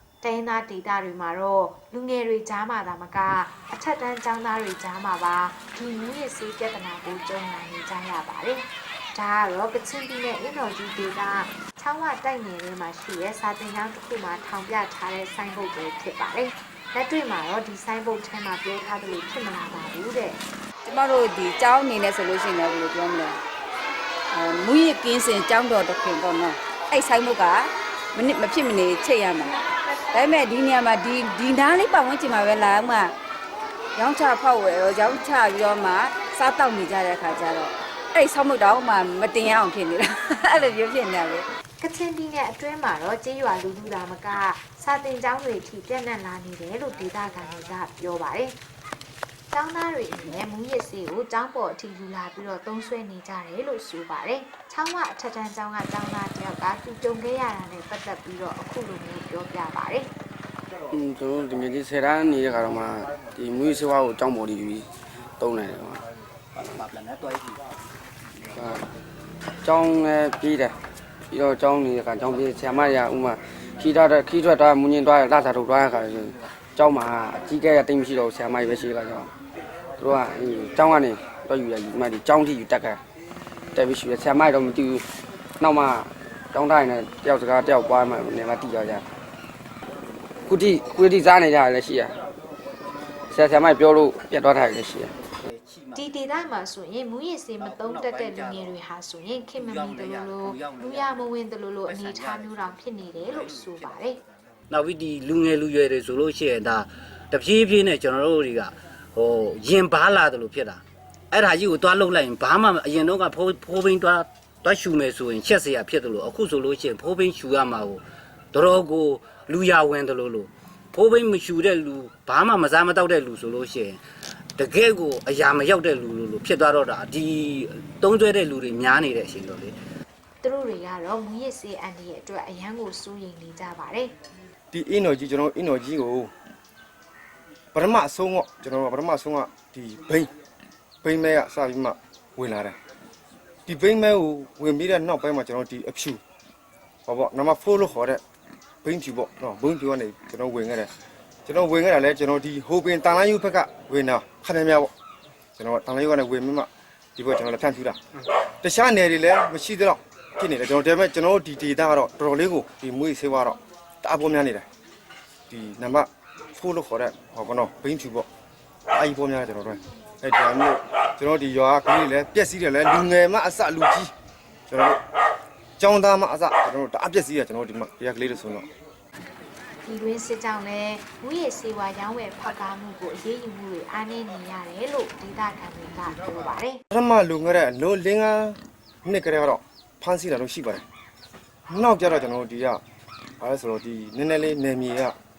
တိုင်းသားဒေသတွေမှာတော့လူငယ်တွေကြားမှာသာမကအထက်တန်းကျောင်းသားတွေကြားမှာပါဒီမူရစ်စေပြဿနာကိုကြုံလာနေကြရပါတယ်။ဒါကတော့ကချင်ပြည်နယ်အင်းတော်ကြီးဒေသချောင်းဝတိုက်နယ်ထဲမှာရှိတဲ့စာတင်ကျောင်းတစ်ခုမှာထောင်ပြထားတဲ့ဆိုင်းဘုတ်တွေဖြစ်ပါတယ်။လက်တွေ့မှာတော့ဒီဆိုင်းဘုတ်ထဲမှာပြောထားသလိုဖြစ်မလာပါဘူးတဲ့။ ကျမတို့ဒီကျောင်းအနေနဲ့ဆိုလို့ရှိရင်လည်းဘယ်လိုပြောမလဲအဲမူရစ်ကင်းစင်ကျောင်းတော်တစ်ခင်ပေါ့နော်အဲ့ဆိုင်မုတ်ကမနစ်မဖြစ်မနေချိတ်ရမှာဒါပေမဲ့ဒီနေရာမှာဒီဒီနားလေးပတ်ဝန်းကျင်မှာပဲလာမှရောင်းချဖောက်ဝယ်ရောရောင်းချပြီးတော့မှစားတောက်နေကြတဲ့အခါကျတော့အဲ့ဆောင်းမုတ်တော့မှမတင်ရအောင်ဖြစ်နေတာအဲ့လိုမျိုးဖြစ်နေတာပဲကချင်ပြည်နယ်အတွင်းမှာတော့ကျေးရွာလူထုသာမကစာတင်ကျောင်းတွေထိပြန့်နှံ့လာနေတယ်လို့ဒေသခံတွေကပြောပါတယ်။ ကျောင်းသားတွေအနေနဲ့မူရစ်စေးကိုကျောင်းပေါ်အထိယူလာပြီးတော့သုံးဆွဲနေကြတယ်လို့ဆိုပါတယ်။ချောင်းဝအထက်တန်းကျောင်းကကျောင်းသားတယောက်ကသူကြုံခဲ့ရတာနဲ့ပတ်သက်ပြီးတော့အခုလိုမျိုးပြောပြပါတယ်။อืมကျွန်တော်တို့ဒီငယ်ကြီး10တန်းနေတဲ့ခါတော့မှဒီမူကြီးစေဝါကိုအကြောင်းပေါ်နေပြီးတုံးနေတယ်ကွာဘာပြန်လဲတွဲကြည့်ကျောင်းလည်းပြီးတယ်ပြီးတော့ကျောင်းနေတဲ့ခါကျောင်းပြီးဆရာမတွေကဥမာခီးတော့ခီးထွက်တော့မူညင်တော့လာစားထုတ်တော့ခါဆိုကျောင်းမှာအကြီးကဲကတိတ်မရှိတော့ဆရာမကြီးပဲရှိခါကျောင်း သူတို့ကကျောင်းကနေတော့ယူရယူမှဒီကျောင်းထိယူတက်ခဲ့တက်ပြီးရှိရဆရာမကြီးတော့မသိဘူးနောက်မှကျောင်းတိုင်းနဲ့တယောက်စကားတယောက်ပွားမှနေမှတိရကြကုတိကုတိစားနေကြရလည်းရှိရဆရာဆရာမပြောလို့ပြတ်သွားတာလည်းရှိရဒီဒေသမှာဆိုရင်မူရစ်စေးမသုံးတတ်တဲ့လူငယ်တွေဟာဆိုရင်ခင်မမီတလို့လို့လူရမဝင်တလို့လို့အနေအထားမျိုးတောင်ဖြစ်နေတယ်လို့ဆိုပါတယ်။နောက်ပြီးဒီလူငယ်လူရွယ်တွေဆိုလို့ရှိရင်ဒါတပြေးပြေးနဲ့ကျွန်တော်တို့တွေက ဟိုရင်ဘားလာတယ်လို့ဖြစ်တာအဲ့ဒါကြီးကိုသွားလှုပ်လိုက်ရင်ဘာမှအရင်တော့ကဖိုးဖိုးဘင်းသွားသွားရှူမယ်ဆိုရင်ချက်เสียဖြစ်တယ်လို့အခုဆိုလို့ရှိရင်ဖိုးဘင်းရှူရမှာကိုတော်ကိုလူရဝင်တယ်လို့လို့ဖိုးဘင်းမရှူတဲ့လူဘာမှမစားမတောက်တဲ့လူဆိုလို့ရှိရင်တကယ်ကိုအရာမရောက်တဲ့လူလို့လို့ဖြစ်သွားတော့တာဒီသုံးသွဲတဲ့လူတွေများနေတဲ့အချိန်တော့လေသူတို့တွေကတော့ငွေရစေအန်ဒီရဲ့အတွက်အရန်ကိုစိုးရိမ်နေကြပါတယ်ဒီအင်တော်ကြီးကျွန်တော်အင်တော်ကြီးကို ပထမအဆုံးကကျွန်တော်ပထမဆုံးကဒီဘိန်းဘိန်းမဲကစပြီးမှဝင်လာတယ်ဒီဘိန်းမဲကိုဝင်ပြီးတဲ့နောက်ပိုင်းမှာကျွန်တော်ဒီအဖြူဟောပေါ့နံပါတ်4လို့ခေါ်တဲ့ဘိန်းဖြူပေါ့နော်ဘိန်းဖြူကနေကျွန်တော်ဝင်ခဲ့တယ်ကျွန်တော်ဝင်ခဲ့တာလဲကျွန်တော်ဒီဟိုပင်တန်လိုင်းယူဘက်ကဝင်တာခဏများပေါ့ကျွန်တော်တန်လိုင်းယူကနေဝင်ပြီးမှဒီဘက်ကျွန်တော်လည်းဖြန့်ဖြူတာတခြားနယ်တွေလည်းမရှိသေးတော့ဖြစ်နေတယ်ကျွန်တော်ဒါပေမဲ့ကျွန်တော်တို့ဒီဒေတာကတော့တော်တော်လေးကိုဒီမွေးဆေးဝါးတော့တအားပေါ်များနေတယ်ဒီနံပါတ် 4လို့ခေါ်တဲ့ဟောကောနော်ဘိန်းဖြူပေါ့အာကြီးပေါ်များတယ်ကျွန်တော်တို့အဲ့ဒါမျိုးကျွန်တော်ဒီရွာကကလေးလည်းပြက်စီးတယ်လဲလူငယ်မှအစလူကြီးကျွန်တော်တို့ကျောင်းသားမှအစကျွန်တော်တို့တအားပြက်စီးရကျွန်တော်တို့ဒီမှာတရားကလေးလို့ဆိုတော့ဒီတွင်းစစ်ကြောင့်လည်းမူရစ်စေးဝါရောင်းဝယ်ဖောက်ကားမှုကိုအရေးယူမှုတွေအားနည်းနေရတယ်လို့ဒေသခံတွေကပြောပါတယ်ပထမလူငယ်တဲ့လို့လင်းကနှစ်ကလေးကတော့ဖမ်းဆီးလာလို့ရှိပါတယ်နောက်ကြတော့ကျွန်တော်တို့ဒီကဘာလဲဆိုတော့ဒီနည်းနည်းလေးနေမြေက